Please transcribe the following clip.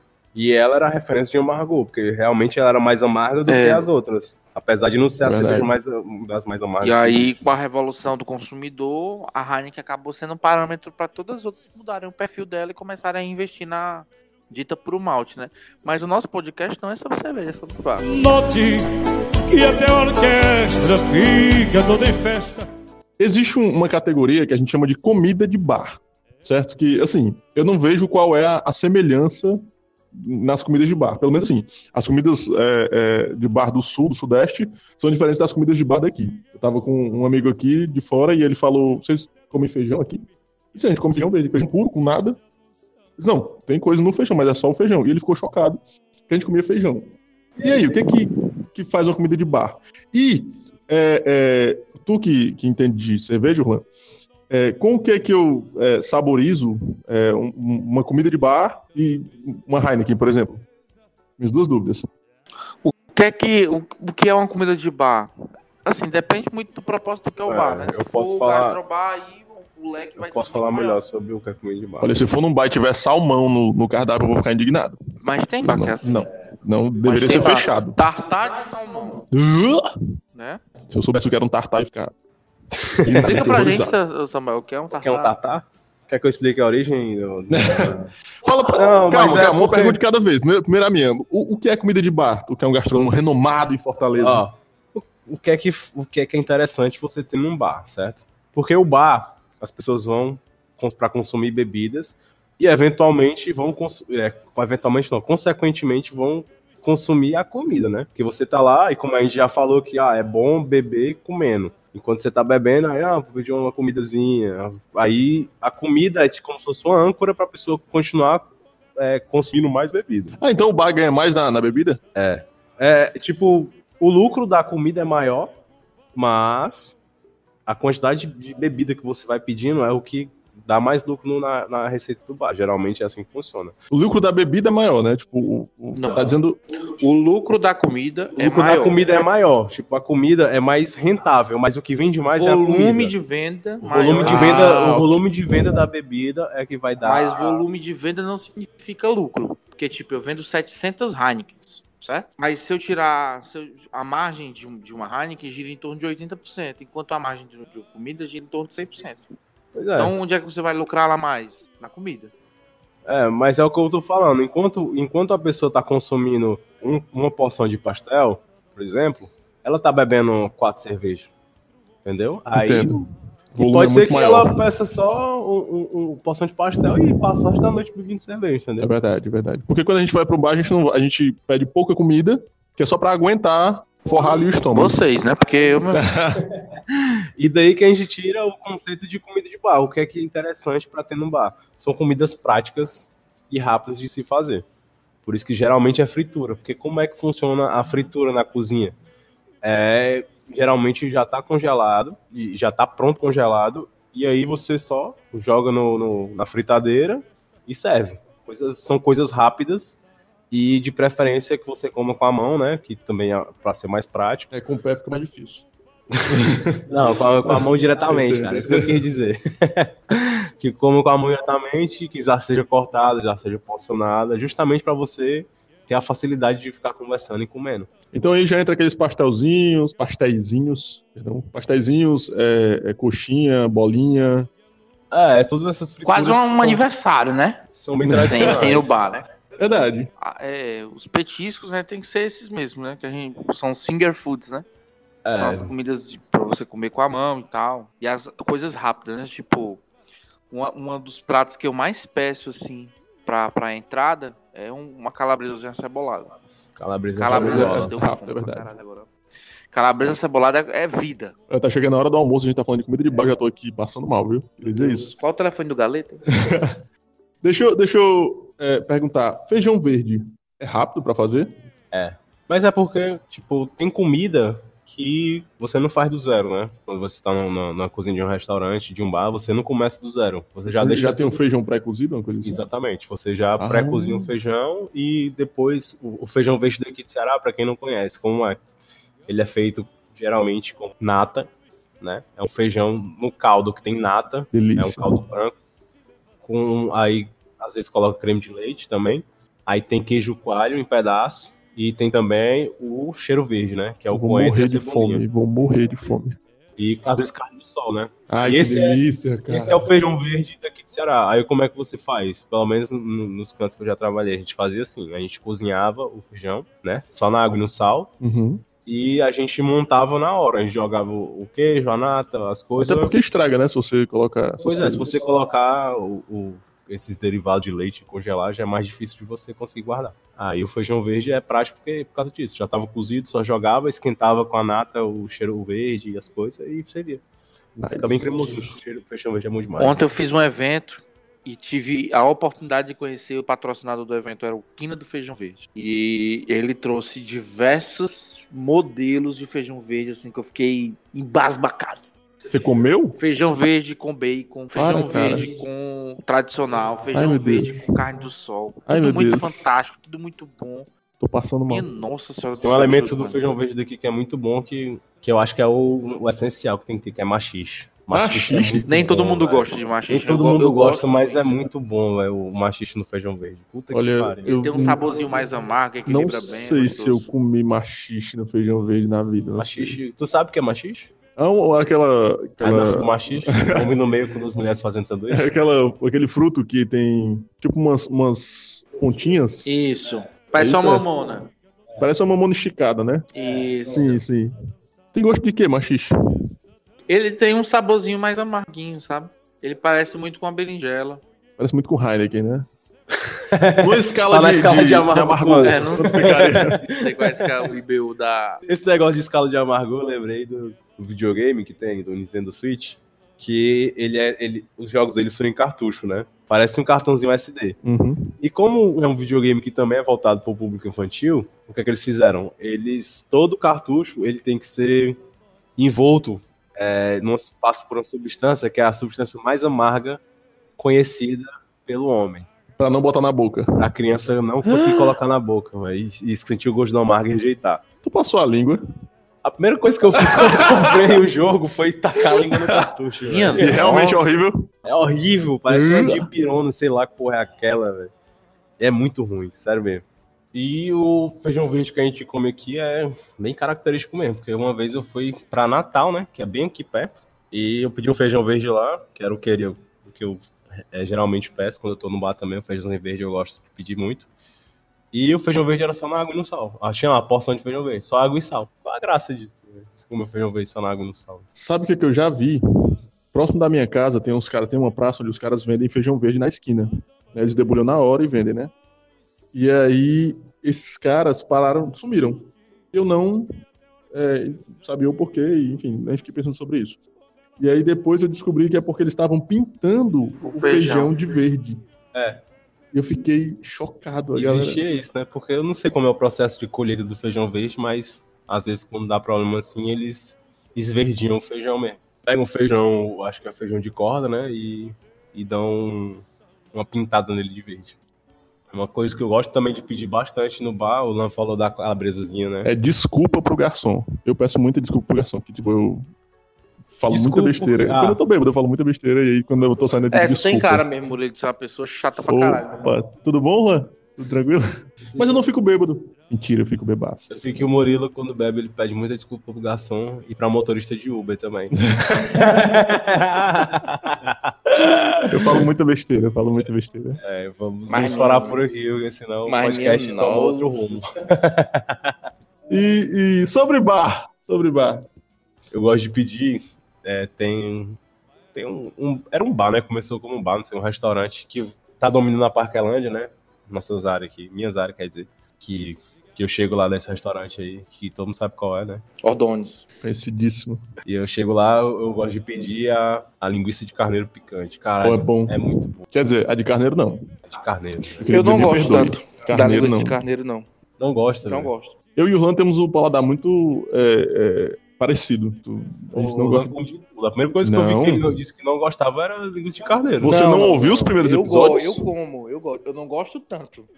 E ela era a referência de amargor, porque realmente ela era mais amarga do É. que as outras. Apesar de não ser a Verdade. cerveja mais, ah, das mais amargas. E aí, com a revolução do consumidor, a Heineken acabou sendo um parâmetro para todas as outras mudarem o perfil dela e começarem a investir na dita por malte, né? Mas o nosso podcast não é sobre cerveja, é sobre bar. Note que até a orquestra fica toda em festa. Existe um- uma categoria que a gente chama de comida de bar, certo? Que, assim, eu não vejo qual é a, a semelhança nas comidas de bar. Pelo menos, assim, as comidas é, é, de bar do sul, do sudeste, são diferentes das comidas de bar daqui. Eu tava com um amigo aqui de fora e ele falou: Vocês comem feijão aqui? E se a gente come feijão, verde, feijão puro, com nada? Eu Disse, não, tem coisa no feijão, mas é só o feijão. E ele ficou chocado que a gente comia feijão. E aí, o que que, que faz uma comida de bar? E é, é, tu que, que entende de cerveja, Juan, é, com o que é que eu é, saborizo é, um- um- uma comida de bar e uma Heineken, por exemplo? Minhas duas dúvidas. O que é que, o, o que é uma comida de bar? Assim, depende muito do propósito do que é o É, bar, né? Se eu posso for falar- gastrobar, aí o leque vai Eu posso ser falar muito melhor sobre o que é comida de bar. Olha, se for num bar e tiver salmão no, no cardápio, eu vou ficar indignado. maior. Mas tem bar Não, que é assim. não, não deveria ser tem bar. fechado. Tartar de salmão, né? Se eu soubesse o que era um tartar, eu ia ficar. Explica pra gente, horrorizado. Samuel, o que é um tartar. Quer um tatar? Quer que eu explique a origem? do- do- Fala pra... Não, mas calma, é calma, uma porque- pergunta de cada vez. Primeiro, primeiro a minha. O, o que é comida de bar? Tu que é um gastrônomo renomado em Fortaleza. Ó, o- o que é que o que é que é interessante você ter num bar, certo? Porque o bar, as pessoas vão para consumir bebidas e eventualmente vão cons- é, eventualmente não, consequentemente vão consumir a comida, né? Porque você tá lá e como a gente já falou que ah, é bom beber comendo. Enquanto você tá bebendo, aí ah, vou pedir uma comidazinha. Aí a comida é tipo como se fosse uma âncora para pessoa continuar é, consumindo mais bebida. Ah, então o bar ganha mais na, na bebida? É, tipo, o lucro da comida é maior, mas a quantidade de bebida que você vai pedindo é o que dá mais lucro no- na, na receita do bar. Geralmente é assim que funciona. O lucro da bebida é maior, né? Tipo, o, o- Não. tá dizendo. O lucro da comida O é lucro maior. da comida é maior. Tipo, a comida é mais rentável, mas o que vende mais é a volume comida. de venda. O volume maior. de venda, Ah, o ok. volume de venda da bebida é que vai dar. Mas volume de venda não significa lucro. Porque, tipo, eu vendo 700 Heineken, certo? Mas se eu tirar se eu- a margem de, um- de uma Heineken, gira em torno de 80%, enquanto a margem de, de comida gira em torno de 100%. Pois é. Então, onde é que você vai lucrar lá mais? Na comida. É, mas é o que eu tô falando. Enquanto, enquanto a pessoa tá consumindo um- uma porção de pastel, por exemplo, ela tá bebendo quatro cervejas. Entendeu? Aí Entendo. e O volume pode é ser muito que maior. ela peça só um, um- um porção de pastel e passa o resto da noite bebendo cerveja, É entendeu? verdade, é verdade. Porque quando a gente vai pro bar, a gente, não, a gente pede pouca comida, que é só pra aguentar, forrar ali o estômago. Vocês, né? Porque eu. É, E daí que a gente tira o conceito de comida de bar. O que é que é interessante pra ter num bar? São comidas práticas e rápidas de se fazer. Por isso que geralmente é fritura. Porque como é que funciona a fritura na cozinha? É, geralmente já tá congelado, e já tá pronto congelado, e aí você só joga no, no- na fritadeira e serve. Coisas, são coisas rápidas e de preferência que você coma com a mão, né? Que também é para ser mais prático. É, com o pé fica mais difícil. Não, com a, com a mão diretamente, Entendi. cara. Isso que eu quis dizer. que como com a mão diretamente, que já seja cortada, já seja porcionada, justamente para você ter a facilidade de ficar conversando e comendo. Então aí já entra aqueles pastelzinhos, pastéisinhos, perdão, pastéisinhos, é, é coxinha, bolinha. É, todas essas frituras Quase um, são, aniversário, né? são bem Tem, tradicionais. tem no bar, né? Verdade. Ah, é, os petiscos, né? Tem que ser esses mesmos, né? Que a gente, são os finger foods, né? É, São as comidas de, pra você comer com a mão e tal. E as coisas rápidas, né? Tipo, uma, uma dos pratos que eu mais peço, assim, pra, pra entrada é um- uma calabresazinha cebolada. calabresa. é Calabresa. cebolada. Deu Rápido, fome é pra verdade. caralho agora. Calabresa cebolada é é vida. É, Tá chegando a hora do almoço, a gente tá falando de comida de bar, já tô aqui passando mal, viu? Queria dizer isso. Qual o telefone do Galeta? Deixa eu, deixa eu é, perguntar, feijão verde é rápido pra fazer? Mas é porque, tipo, tem comida que você não faz do zero, né? Quando você tá na, na- na cozinha de um restaurante, de um bar, você não começa do zero. Você já deixa já tem um feijão pré-cozido, uma coisa assim? Exatamente. Você já Ah. pré-cozinha o feijão e depois o, o feijão verde daqui de Ceará, para quem não conhece, como é? Ele é feito geralmente com nata, né? É um feijão no caldo que tem nata, é um Delícia. caldo branco. Com aí às vezes coloca creme de leite também. Aí tem queijo coalho em pedaço e tem também o cheiro verde, né? Que é o Eu vou coentro e a morrer de cebolinha. fome, vou morrer de fome. E às vezes carne do sol, né? Ai, E que esse é- delícia, cara. Esse é o feijão verde daqui de Ceará. Aí como é que você faz? Pelo menos no- nos cantos que eu já trabalhei, a gente fazia assim: a gente cozinhava o feijão, né? Só na água e no sal. Uhum. E a gente montava na hora. A gente jogava o o queijo, a nata, as coisas. Até porque estraga, né? Se você colocar essas é. Pois é, se coisas. você colocar o- o- esses derivados de leite e congelar, já é mais difícil de você conseguir guardar. Aí o feijão verde é prático porque, por causa disso. Já estava cozido, só jogava, esquentava com a nata o cheiro verde e as coisas e servia. Nice. Fica bem cremosinho. O cheiro do feijão verde é muito demais. Ontem eu fiz um evento e tive a oportunidade de conhecer o patrocinador do evento, era o Quina do Feijão Verde. E ele trouxe diversos modelos de feijão verde, assim, que eu fiquei embasbacado. Você comeu? Feijão verde com bacon, feijão Para, cara. verde com tradicional, feijão meu verde Deus. com carne do sol. Tudo Ai, meu muito Deus. fantástico, tudo muito bom. Tô passando mal. Minha nossa senhora. Tem um elemento do feijão verde daqui que é muito bom, que, que eu acho que é o, o essencial que tem que ter, que é machixe. é Machixe? muito Nem todo bom, mundo velho. gosta de machixe. Nem todo eu, go- mundo eu gosta, mas é muito bom velho, o machixe no feijão verde. Puta Olha, que pariu. eu Tem um saborzinho mais amargo, equilibra não bem. é sei se eu gostoso. comi machixe no feijão verde na vida. não sei. Machixe, tu sabe o que é machixe? Ah, um- A aquela, dança do aquela, machixe, homem no meio com duas mulheres fazendo sanduíche. aquela, aquele fruto que tem tipo umas, umas pontinhas. Isso. Parece Isso uma é. mamona. Parece uma mamona esticada, né? Isso. Sim, sim. Tem gosto de quê, machixe? Ele tem um saborzinho mais amarguinho, sabe? Ele parece muito com a berinjela. Parece muito com Heineken, né? Numa escala, Tá na de, escala de, de amargo. amargor. É, não- Quanto ficaria? Não sei qual é esse que é o IBU da. Esse negócio de escala de amargor, eu lembrei do, do videogame que tem, do Nintendo Switch, que ele é, ele, os jogos dele são em cartucho, né? Parece um cartãozinho SD. Uhum. E como é um videogame que também é voltado para o público infantil, o que é que eles fizeram? Eles todo cartucho ele tem que ser envolto, é, numa- passa por uma substância que é a substância mais amarga conhecida pelo homem. Pra não botar na boca. A criança não conseguir colocar na boca, velho. E, e sentir o gosto do amargo e rejeitar. Tu passou a língua A primeira coisa que eu fiz quando eu comprei o jogo foi tacar a língua no cartucho. Minha velho. e realmente é Nossa, horrível. É horrível, parece Hum. uma dipirona, sei lá que porra é aquela, velho. É muito ruim, sério mesmo. E o feijão verde que a gente come aqui é bem característico mesmo, porque uma vez eu fui pra Natal, né, que é bem aqui perto, e eu pedi um feijão verde lá, que era o que eu, o que eu é, geralmente peço quando eu tô no bar também, o feijão verde eu gosto de pedir muito. E o feijão verde era só na água e no sal. Ah, Tinha uma porção de feijão verde, só água e sal. Qual a graça disso? velho? Você comer feijão verde só na água e no sal. Sabe o que, que eu já vi? Próximo da minha casa tem uns caras, tem uma praça onde os caras vendem feijão verde na esquina. né? Eles debulham na hora e vendem, né? E aí esses caras pararam, sumiram. Eu não é, sabia o porquê, e, enfim, nem fiquei pensando sobre isso. E aí depois eu descobri que é porque eles estavam pintando o, feijão. feijão de verde. É. E eu fiquei chocado. A galera. Existia isso, né? Porque eu não sei como é o processo de colheita do feijão verde, mas às vezes quando dá problema assim, eles esverdiam o feijão mesmo. Pegam o feijão, acho que é feijão de corda, né? E, e dão um- uma pintada nele de verde. É Uma coisa que eu gosto também de pedir bastante no bar, o Lan falou da calabresazinha, né? É desculpa pro garçom. Eu peço muita desculpa pro garçom, que tipo, eu falo Desculpa, muita besteira. ah. Quando eu tô bêbado, eu falo muita besteira, e aí quando eu tô saindo, eu digo É, tu desculpa. tem cara mesmo, Murilo, de ser uma pessoa chata pra caralho. né? Opa, tudo bom, Juan? Tudo tranquilo? Mas eu não fico bêbado. Mentira, eu fico bebaço. Eu sei que o Murilo, quando bebe, ele pede muita desculpa pro garçom e pra motorista de Uber também. Eu falo muita besteira, eu falo muita besteira. É, vamos, Mas vamos parar não. por aqui, porque senão o Mas podcast minha toma outro nossa. rumo. E, e sobre bar, sobre bar. eu gosto de pedir. é, tem tem um, um- Era um bar, né? Começou como um bar, não sei, um restaurante que tá dominando a Parquelândia, né? Nossas áreas aqui, minhas áreas, quer dizer. Que, que eu chego lá nesse restaurante aí, que todo mundo sabe qual é, né? Ordones. Conhecidíssimo. E eu chego lá, eu, eu gosto de pedir a, a linguiça de carneiro picante. Caralho, Ou é bom. é muito bom Quer dizer, a de carneiro não. de carneiro. né? queria Eu dizer, não me gosto perdoe. tanto da Carneiro linguiça não. de carneiro, não. Não né? gosta, Não velho. gosto. Eu e o Juan temos um paladar muito é, é, parecido. Tu- a gente não O- gosta. o- o- A primeira coisa que eu Não. vi que ele disse que não gostava era linguiça de carneiro. Você não, ouviu os primeiros Eu, go, episódios? eu como, eu gosto. Eu não gosto tanto.